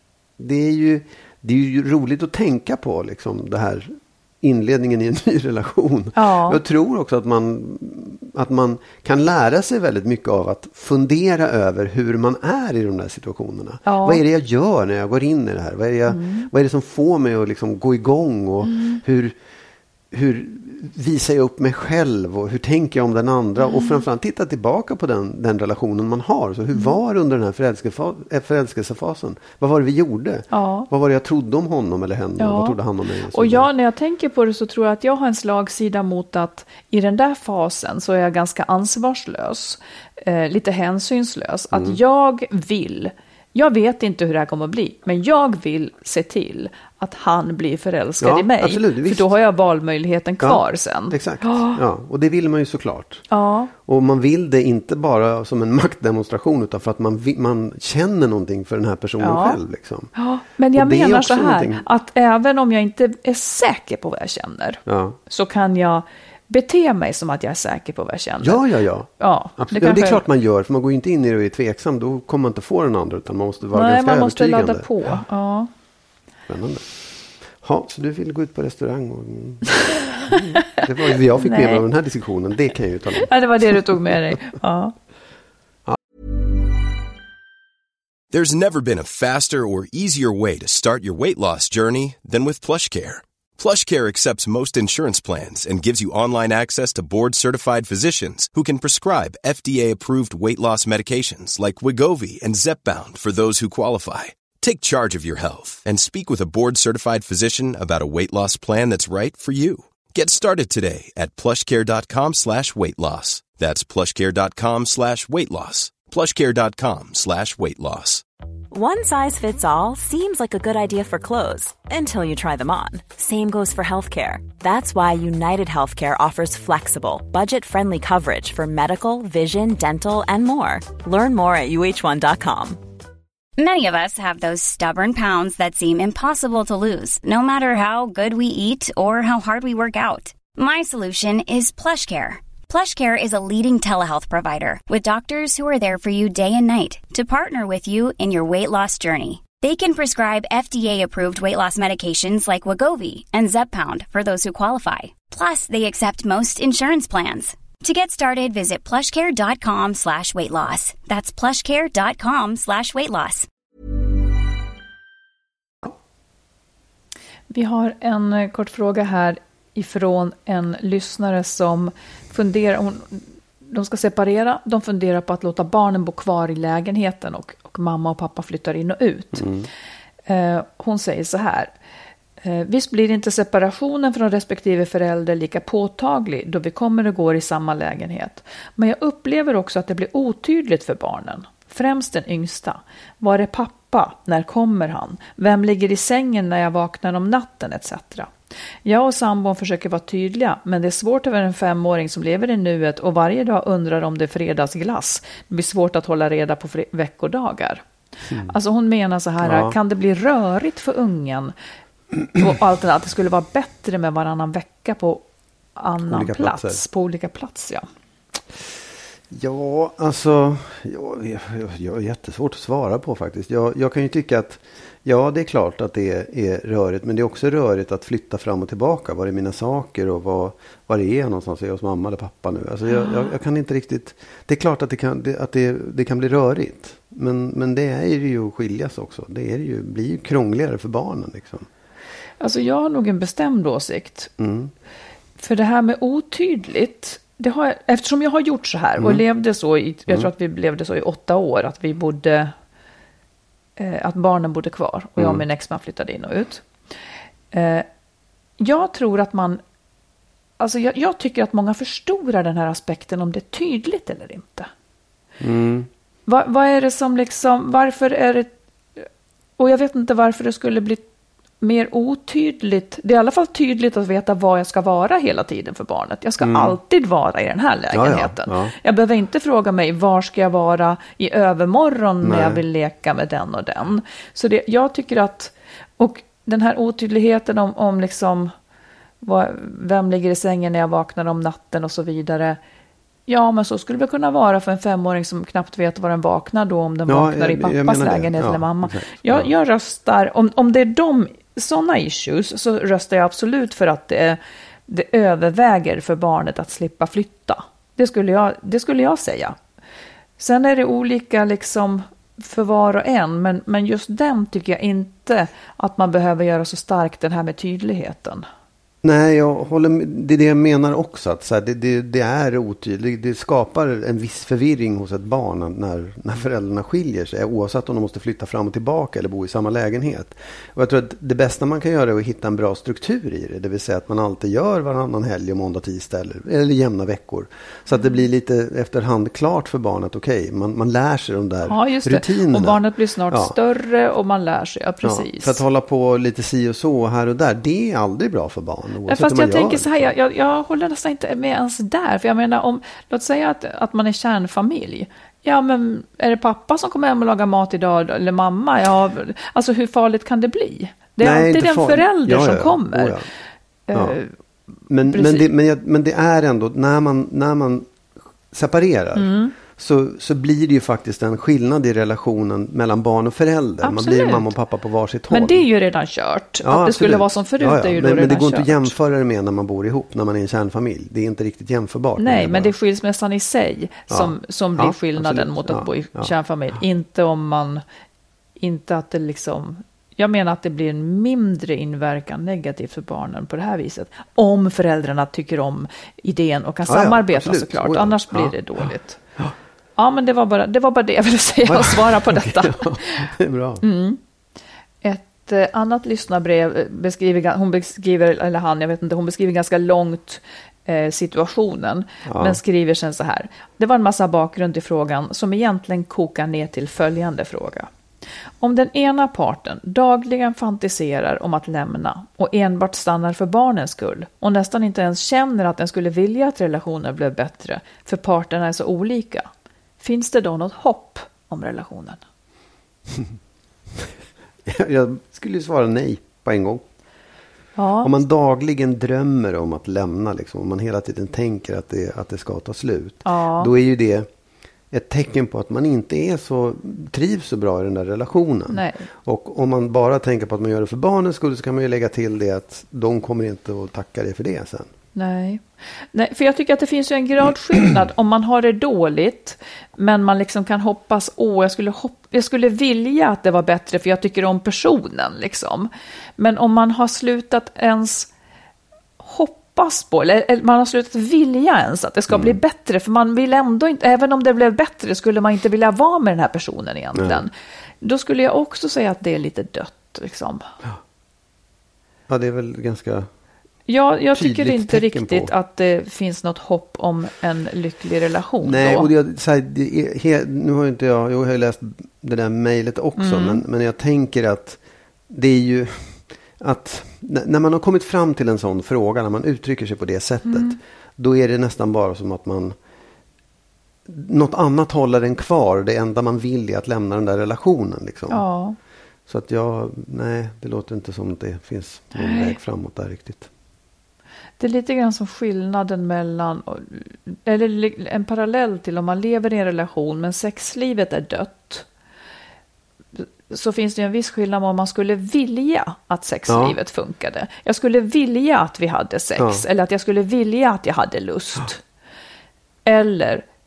Det är ju, det är ju roligt att tänka på, liksom, det här inledningen i en ny relation. Ja. Jag tror också att man, att man kan lära sig väldigt mycket av att fundera över hur man är i de där situationerna. Ja. Vad är det jag gör när jag går in i det här? Vad är det, jag, vad är det som får mig att liksom gå igång? Och hur, hur visar jag upp mig själv och hur tänker jag om den andra? Och framförallt titta tillbaka på den, den relationen man har. Så hur var det under den här förälskefa- eh, förälskelsefasen? Vad var det vi gjorde? Ja. Vad var det jag trodde om honom eller henne? Ja. Vad trodde han om mig? Och jag, när jag tänker på det så tror jag att jag har en slagsida mot att i den där fasen så är jag ganska ansvarslös, eh, lite hänsynslös. Att Mm. jag vill, jag vet inte hur det här kommer att bli, men jag vill se till att han blir förälskad Ja, i mig. absolut, för visst. då har jag valmöjligheten kvar sen. Exakt. Ja, och det vill man ju såklart. Ja, Och man vill det inte bara som en maktdemonstration utan för att man, man känner någonting för den här personen Ja. själv. Liksom. ja. men jag menar så här, någonting- att även om jag inte är säker på vad jag känner, Ja. så kan jag bete mig som att jag är säker på vad jag känner. Ja, ja, ja. Ja, Absolut. det Ja, det är kanske- klart man gör, för man går ju inte in i det och är tveksam. Då kommer man inte få den andra, utan man måste vara Nej, ganska man måste övertygande. ladda på. Ja. Spännande. Ja, så du vill gå ut på restaurang? Och... Mm. Det var det jag fick med mig av den här diskussionen. Det kan jag ju tala om. ja, det var det du tog med dig. Ja. There's never been a faster or easier way to start your weight loss journey than with PlushCare. PlushCare accepts most insurance plans and gives you online access to board-certified physicians who can prescribe FDA-approved weight loss medications like Wigovi and Zepbound for those who qualify. Take charge of your health and speak with a board-certified physician about a weight loss plan that's right for you. Get started today at plushcare.com slash weight loss. That's plushcare.com slash weight loss. plushcare.com slash weight loss. One size fits all seems like a good idea for clothes until you try them on. Same goes for healthcare. That's why United Healthcare offers flexible, budget friendly coverage for medical, vision, dental, and more. Learn more at uh1.com. Many of us have those stubborn pounds that seem impossible to lose, no matter how good we eat or how hard we work out. My solution is PlushCare. PlushCare is a leading telehealth provider with doctors who are there for you day and night to partner with you in your weight loss journey. They can prescribe FDA-approved weight loss medications like Wagovi and Zepbound for those who qualify. Plus, they accept most insurance plans. To get started, visit plushcare.com slash weight loss. That's plushcare.com slash weight loss. Vi har en eh, kort fråga här ifrån en lyssnare som funderar, hon, de ska separera, de funderar på att låta barnen bo kvar i lägenheten och, och mamma och pappa flyttar in och ut. Eh, hon säger så här, visst blir inte separationen från respektive förälder lika påtaglig då vi kommer och går i samma lägenhet. Men jag upplever också att det blir otydligt för barnen. Främst den yngsta. Var är pappa? När kommer han? Vem ligger i sängen när jag vaknar om natten? Etc. Jag och sambon försöker vara tydliga, men det är svårt över en femåring som lever i nuet och varje dag undrar om det är fredagsglass. Det blir svårt att hålla reda på veckodagar. Alltså hon menar så här, Ja. kan det bli rörigt för ungen? Och allt det där, att det skulle vara bättre med varannan vecka på annan Olika plats. platser. På olika plats, ja. Ja, alltså, ja, jag, jag är jättesvårt att svara på faktiskt. Jag, jag kan ju tycka att, ja det är klart att det är, är rörigt, men det är också rörigt att flytta fram och tillbaka. Var är mina saker och var, var är jag någonstans? Är jag hos mamma eller pappa nu? Alltså jag, jag, jag kan inte riktigt, det är klart att det kan, det, att det, det kan bli rörigt. Men, men det är ju att skiljas också. Det är ju, blir ju krångligare för barnen liksom. Alltså jag har nog en bestämd åsikt. Mm. För det här med otydligt, det har, jag- eftersom jag har gjort så här och levde så i, jag tror att vi levde så i åtta år, att vi bodde, eh, att barnen bodde kvar och jag och min exman flyttade in och ut. Eh, jag tror att man, alltså jag, jag tycker att många förstorar den här aspekten om det är tydligt eller inte. Mm. Vad, vad är det som liksom, varför är det, och jag vet inte varför det skulle bli mer otydligt. Det är i alla fall tydligt att veta var jag ska vara hela tiden för barnet. Jag ska alltid vara i den här Mm. ja, lägenheten. ja. Jag behöver inte fråga mig var ska jag vara i övermorgon när Nej. jag vill leka med den och den. Så det, jag tycker att, och den här otydligheten om, om liksom, vad, vem ligger i sängen när jag vaknar om natten och så vidare. Ja, men så skulle det kunna vara för en femåring som knappt vet var den vaknar då, om den Ja, vaknar i jag- jag pappas lägenhet Ja, eller mamma. exakt. Jag, Ja. jag röstar, om, om det är de sådana issues, så röstar jag absolut för att det, det överväger för barnet att slippa flytta. Det skulle jag, det skulle jag säga. Sen är det olika liksom för var och en, men, men just den tycker jag inte att man behöver göra så starkt, den här med tydligheten. Nej, jag håller med. Det är det jag menar också. Att så här, det, det, det är otydligt. Det skapar en viss förvirring hos ett barn när, när föräldrarna skiljer sig. Oavsett om de måste flytta fram och tillbaka eller bo i samma lägenhet. Och jag tror att det bästa man kan göra är att hitta en bra struktur i det. Det vill säga att man alltid gör varannan helg och måndag, tisdag eller, eller jämna veckor. Så att det blir lite efterhand klart för barnet. Okej, man, man lär sig de där Ja, just det. rutinerna. Och barnet blir snart Ja. större och man lär sig. Ja, precis. Ja, för att hålla på lite si och så här och där. Det är aldrig bra för barn. Oavsett fast jag tänker så här, jag, jag, jag håller nästan inte med ens där. För jag menar, om, låt säga att, att man är kärnfamilj. Ja, men är det pappa som kommer hem och lagar mat idag eller mamma? Ja, alltså hur farligt kan det bli? Det är Nej, alltid inte en farligt. förälder Ja, som ja, ja. kommer. Oh, ja. Eh, Men, men, det, men, jag, men det är ändå, när man, när man separerar. Mm. Så, så blir det ju faktiskt en skillnad i relationen mellan barn och förälder. Man blir Absolut. mamma och pappa på varsitt håll. Men det är ju redan kört. Ja, att det skulle absolut. vara som förut Ja, ja. är ju men, då men redan det går inte kört. att jämföra det med när man bor ihop, när man är en kärnfamilj. Det är inte riktigt jämförbart. Nej, men det är skilsmässan i sig Ja. som, som blir Ja, skillnaden absolut. mot att Ja, bo i ja. kärnfamilj. Inte om man, inte att det liksom, jag menar att det blir en mindre inverkan negativt för barnen på det här viset. Om föräldrarna tycker om idén och kan Ja, ja, samarbeta absolut. såklart, Oh ja. annars blir Ja. det dåligt. Ja, men det var bara det, var bara det jag ville säga och svara på detta. Ja, det är bra. Mm. Ett eh, annat lyssnarbrev eh, beskriver, hon beskriver, eller han, jag vet inte, hon beskriver ganska långt eh, situationen, Ja. men skriver sen så här. Det var en massa bakgrund till frågan som egentligen kokar ner till följande fråga. Om den ena parten dagligen fantiserar om att lämna och enbart stannar för barnens skull och nästan inte ens känner att den skulle vilja att relationen blev bättre för parterna är så olika, finns det då något hopp om relationen? Jag skulle ju svara nej på en gång. Ja. Om man dagligen drömmer om att lämna, liksom, om man hela tiden tänker att det, att det ska ta slut. Ja. Då är ju det ett tecken på att man inte är så, trivs så bra i den där relationen. Nej. Och om man bara tänker på att man gör det för barnens skull så kan man ju lägga till det att de kommer inte att tacka dig för det sen. Nej. Nej, för jag tycker att det finns ju en gradskillnad om man har det dåligt, men man liksom kan hoppas, åh, jag skulle, hopp- jag skulle vilja att det var bättre för jag tycker om personen, liksom. Men om man har slutat ens hoppas på, eller, man har slutat vilja ens att det ska bli bättre, för man vill ändå inte, även om det blev bättre skulle man inte vilja vara med den här personen egentligen. Då skulle jag också säga att det är lite dött, liksom. Ja, det är väl ganska... Jag, jag tycker inte riktigt på. att det finns något hopp om en lycklig relation. Nej, då. och det, så här, det är, nu har ju inte jag, jag har ju läst det där mejlet också, Mm. men, men jag tänker att det är ju att när man har kommit fram till en sån fråga, när man uttrycker sig på det sättet, Mm. då är det nästan bara som att man något annat håller en kvar. Det enda man vill är att lämna den där relationen. Liksom. Ja, Så att jag, nej, det låter inte som att det finns någon Nej. väg framåt där riktigt. det är lite grann som skillnaden mellan, eller en parallell till om man lever i en relation men sexlivet är dött. Så finns det en viss skillnad om man skulle vilja att sexlivet funkade. Jag skulle vilja att vi hade sex Ja. eller att jag skulle vilja att jag hade lust. Eller,